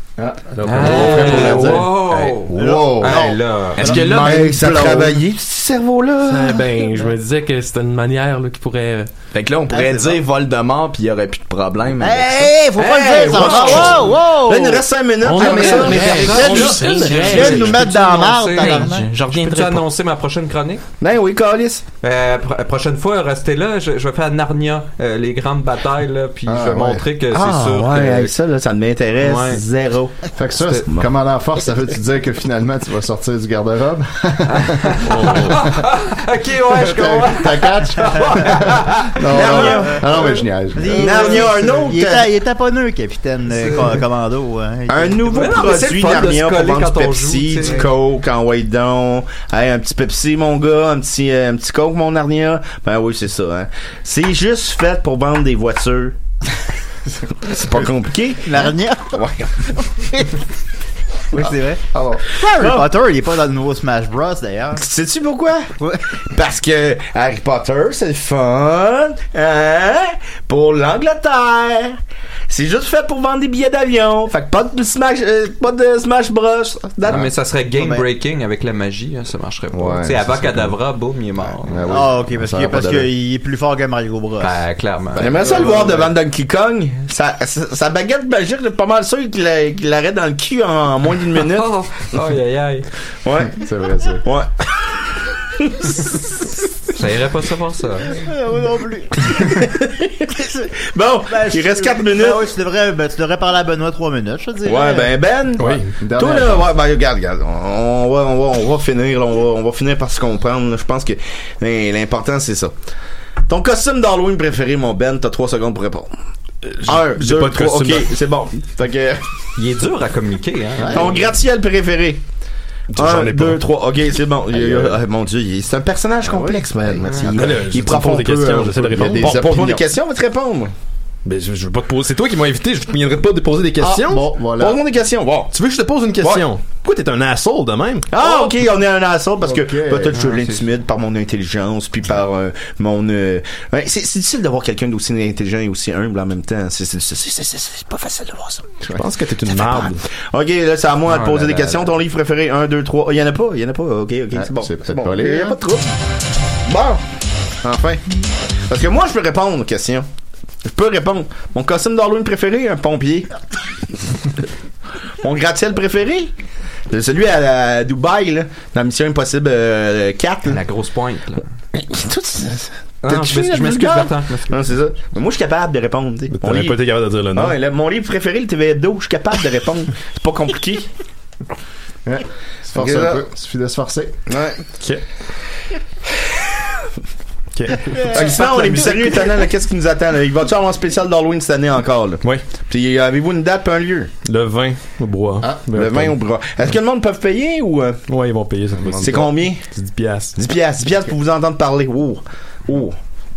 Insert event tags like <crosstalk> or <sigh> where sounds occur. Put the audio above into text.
Ah, là, comment on fait pour le dire? Hey, wow. Hey, Non. là. Est-ce que là, Mike, ça Blond. travaillait, ce cerveau-là? Ah, ben, je me disais que c'était une manière là, qui pourrait. euh, Fait que là, on pourrait dire Voldemort, puis il y aurait plus de problème. avec ça. Hey, faut pas Hey, le dire, ça wow, va. wow, Là, il nous reste 5 minutes. On Ah, a- mais mais- ça, mais- hey, viens mais- de mais- nous- mais- viens mais- de nous mais- mettre dans la marde, mais- tabarnak. Je- Je reviendrai. pas. annoncer ma prochaine chronique? Ben oui, Calis. euh, prochaine fois, restez là. Je, je vais faire Narnia, euh, les grandes batailles, là, puis je vais ouais. montrer que Ah, c'est sûr. ouais, que- hey, ça, là, ça ne m'intéresse Ouais. zéro. Fait que ça, c'est- comme à la force, ça veut-tu dire que finalement tu vas sortir du garde-robe? <laughs> ok, Ah, <laughs> ouais, je comprends. <laughs> T'as catch? non, non, non, non, non, mais je niaise. Euh, Narnia, un autre. Il était, il était pas nœud, capitaine euh, co- commando. hein. Il- Un nouveau Mais non, mais c'est le produit fun de se Narnia pour coller vendre quand du on joue, Pepsi, tu sais. du Coke, en Wait Down. Hey, un petit Pepsi, mon gars, un petit, euh, un petit Coke, mon Narnia. Ben oui, c'est ça. Hein. C'est juste fait pour vendre <laughs> des voitures. c'est pas compliqué. Narnia? Ouais. <laughs> Oui, c'est vrai. Ah, Harry Potter, il est pas dans le nouveau Smash Bros, d'ailleurs. Sais-tu pourquoi? Parce que Harry Potter, c'est le fun hein, pour l'Angleterre. C'est juste fait pour vendre des billets d'avion. Fait que pas de Smash, euh, pas de Smash Bros. Ah, mais ça serait game Ouais. breaking avec la magie, hein, ça marcherait pas. ben. Ouais, tu sais, ça, avant c'est Cadavra, boum, il est mort. Ah, ok, parce qu'il parce qu'il est plus fort que Mario Bros. Ben, clairement. J'aimerais ça le voir devant Donkey Kong. Sa, sa- sa baguette magique, je suis pas mal sûr qu'il l'a- qu'il l'arrête dans le cul en moins d'une minute. <laughs> Oh, Aïe, aïe, aïe. Ouais. C'est vrai, ça. Ouais. Ça irait pas savoir ça. Ah, moi non plus. bon, il reste 4 minutes. Ben, oui, tu, devrais, ben, tu devrais parler à Benoît 3 minutes, je te dirais. Ouais, ben Ben. Ouais. Toi là, ouais, ben regarde, regarde. On on va, on va, on va finir, là, on va, on va finir par se comprendre. là. Je pense que hein, l'important c'est ça. Ton costume d'Halloween préféré, mon Ben, t'as 3 secondes pour répondre. Un, j'ai deux, pas de trois, costume ok, d'Halloween. c'est bon. Fait que, Il est dur à communiquer, hein. ton gratte-ciel préféré. J'en ai 1, pas. 2, 3, ok, c'est bon. Il y a- il y a- ah, mon dieu, il- c'est un personnage Ah complexe, man. Merci. Attends, Ben, là, je te Il prend pose des questions, j'essaie de répondre. Bon, Pose-moi pose-moi des Ah, des questions, on va te répondre. Mais je, je veux pas te poser. C'est toi qui m'as invité. Je ne viendrai pas te poser des questions. Ah, bon, voilà. Pose-moi des questions. Bon. Tu veux que je te pose une question? Pourquoi t'es un asshole de même? Ah, ok, on est un assaut parce que Oh! Ok. peut-être je Ah, l'intimide par mon intelligence puis par euh, mon. euh, ouais, c'est c'est difficile d'avoir quelqu'un d'aussi intelligent et aussi humble en même temps. C'est- c'est- c'est- c'est- C'est c'est pas facile de voir ça. Je pense que t'es une marde. Ok, là c'est à moi de Ah, poser là, des là, questions. là. Ton livre préféré, 1, 2, 3. Il Oh, y en a pas, il y en a pas. Ok, ok, Ah, c'est bon. c'est c'est peut-être bon. pas Il les, y a hein. pas de trouble. Bon, enfin. Parce que moi je peux répondre aux questions. Je peux répondre. Mon costume d'Halloween préféré, un pompier. Mon gratte-ciel préféré? Euh, Celui à, à Dubaï, là, dans Mission Impossible euh, 4. La grosse pointe, là. Tout ça- Ah, T'as non, tué je m'ex- la je m'excuse, vulgaire? Bertrand, je m'excuse. Non, c'est ça. Mais moi, je suis capable de répondre. t'sais. Mon T'aurais livre- pas été capable de dire le nom. Ah ouais, là, mon livre préféré, le TV Hebdo, je suis capable de répondre. C'est pas compliqué. Ouais. Se force Ok, là. un peu. Suffit de se forcer. Ouais. Ok. <laughs> ok. Fait Ah, que sinon, on est plus Euh, sérieux étonnant, là, qu'est-ce qui nous attend? Là? Il va-tu avoir un spécial d'Halloween cette année encore? Là? Oui. Puis euh, avez-vous une date et un lieu? Le Euh, vin au bois. Ah, le vin au bras. Est-ce que le monde peut payer ou. euh? Ouais, ils vont payer. ça. C'est combien? C'est 10 piastres. 10 piastres, 10 piastres pour vous entendre parler. Oh. Oh.